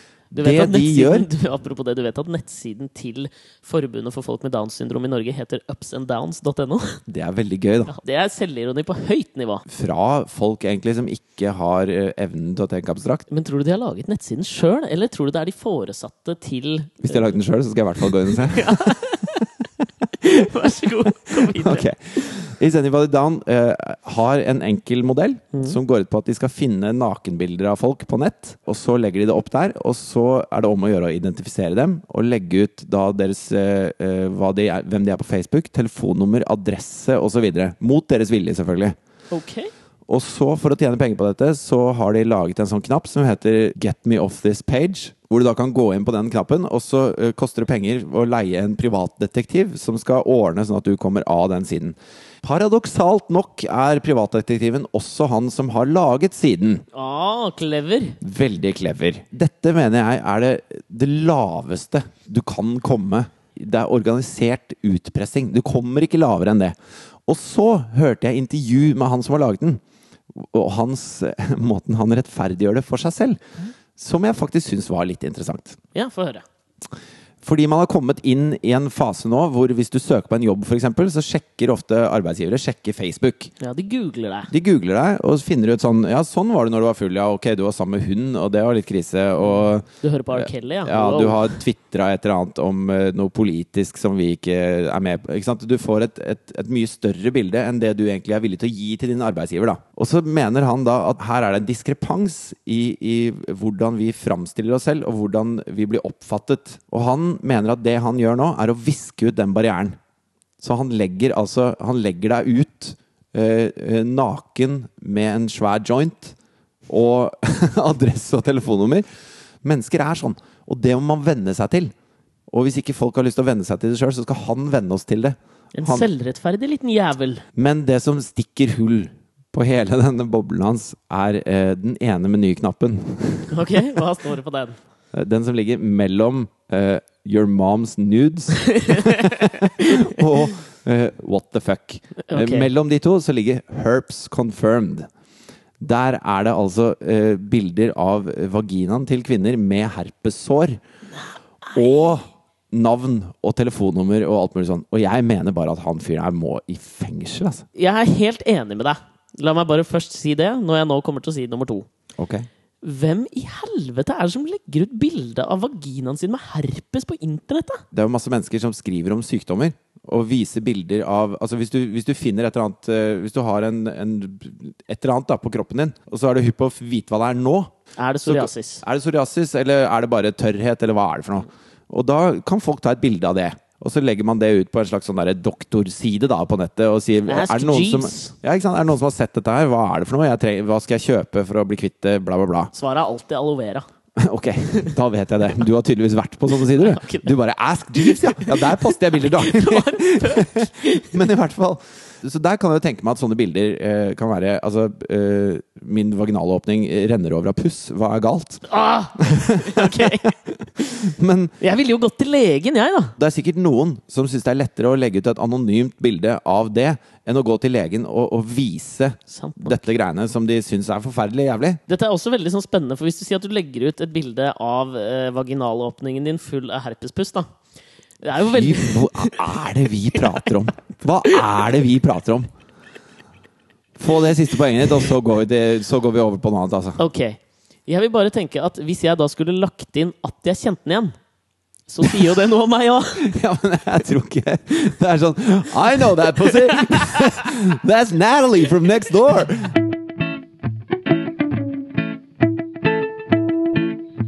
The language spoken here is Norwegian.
Du Det vet at de nettsiden- du, apropos det, du vet at nettsiden til Forbundet for folk med Downs syndrom i Norge heter upsanddowns.no? Det er veldig gøy, da. Det er selvironi på høyt nivå. Fra folk egentlig som ikke har øh, evnen til å tenke abstrakt. Men tror du de har laget nettsiden sjøl, eller tror du det er de foresatte til Hvis de har lagd den sjøl, så skal jeg i hvert fall gå inn og se. Vær så god, kom videre. Ok. Is Anybody Down eh, har en enkel modell som går ut på at de skal finne nakenbilder av folk på nett, og så legger de det opp der. Og så er det om å gjøre å identifisere dem og legge ut da deres, eh, eh, hva de er, hvem de er på Facebook, telefonnummer, adresse osv. Mot deres vilje, selvfølgelig. Ok. Og så, for å tjene penger på dette, så har de laget en sånn knapp som heter Get me off this page. Hvor du da kan gå inn på den knappen, og så eh, koster det penger å leie en privatdetektiv som skal ordne sånn at du kommer av den siden. Paradoksalt nok er privatdetektiven også han som har laget siden. Ah, clever. Veldig clever. Dette mener jeg er det, det laveste du kan komme. Det er organisert utpressing. Du kommer ikke lavere enn det. Og så hørte jeg intervju med han som har laget den, og hans, måten han rettferdiggjør det for seg selv, som jeg faktisk syns var litt interessant. Ja, få høre. Fordi man har kommet inn i en fase nå hvor hvis du søker på en jobb, f.eks., så sjekker ofte arbeidsgivere sjekker Facebook. Ja, de googler deg. De googler deg og finner ut sånn Ja, sånn var det når du var full. Ja, ok, du var sammen med hund, og det var litt krise. Og Du hører på R. Kelly, ja. ja, Wow. du har tvitra et eller annet om eh, noe politisk som vi ikke er med på. Ikke sant? Du får et, et, et mye større bilde enn det du egentlig er villig til å gi til din arbeidsgiver. Da. Og så mener han da at her er det en diskrepans i, i hvordan vi framstiller oss selv, og hvordan vi blir oppfattet. Og han mener at det han gjør nå, er å viske ut den barrieren. Så han legger, altså, han legger deg ut eh, eh, naken med en svær joint og adresse og telefonnummer. Mennesker er sånn, og det må man venne seg til. Og hvis ikke folk har lyst til å venne seg til det sjøl, så skal han venne oss til det. En Han- selvrettferdig liten jævel. men det som stikker hull på hele denne boblen hans, er eh, den ene menyknappen. Ok, hva står det på den? Eh, Den som ligger mellom eh, Your Mom's Nudes og eh, What the Fuck. Eh, Ok. mellom de to så ligger Herps Confirmed. Der er det altså eh, bilder av vaginaen til kvinner med herpessår. Og navn og telefonnummer og alt mulig sånn. Og jeg mener bare at han fyren her må i fengsel, altså. Jeg er helt enig med deg. La meg bare først si det, når jeg nå kommer til å si nummer to. Ok. Hvem i helvete er det som legger ut bilde av vaginaen sin med herpes på internettet? det er jo masse mennesker som skriver om sykdommer og viser bilder av Altså hvis du, hvis du finner et eller annet eh, Hvis du har en, en, et eller annet da, på kroppen din, og så er du hypp på å vite hva det er nå Er det så- psoriasis? Er det psoriasis, eller er det bare tørrhet, eller hva er det for noe? Og da kan folk ta et bilde av det. Og så legger man det ut på en slags sånn derre doktorside da, på nettet og sier er Ask det, noen som, Jeeves. ja, ikke sant? er det noen som har sett dette her? Hva er det for noe? Jeg trenger, hva skal jeg kjøpe for å bli kvitt det? Bla, bla, bla. Svaret er alltid aloe vera. Ok, da vet jeg det. Du har tydeligvis vært på sånne sider, du. Du bare 'ask Jeeves', ja! Ja, der poster jeg bilder daglig! Men i hvert fall Så der kan jeg jo tenke meg at sånne bilder eh, kan være Altså, eh, min vaginalåpning renner over av puss. Hva er galt? Ah! Ok. Men Jeg ville jo gått til legen, jeg, da. det er sikkert noen som syns det er lettere å legge ut et anonymt bilde av det, enn å gå til legen og, og vise Sant nok. dette greiene som de syns er forferdelig jævlig. Dette er også veldig sånn spennende, for hvis du sier at du legger ut et bilde av eh, vaginalåpningen din full av herpespuss, da. Det er jo Fy, veldig hva er det vi prater om? Hva er det vi prater om? Få det siste poenget ditt, og så går vi, til, så går vi over på noe annet. Altså. Ok. Jeg vil bare tenke at hvis jeg da skulle lagt inn at jeg kjente den igjen, så sier jo det noe om meg òg. Ja, men jeg tror ikke Det er sånn I know that pussy! That's Natalie from next door!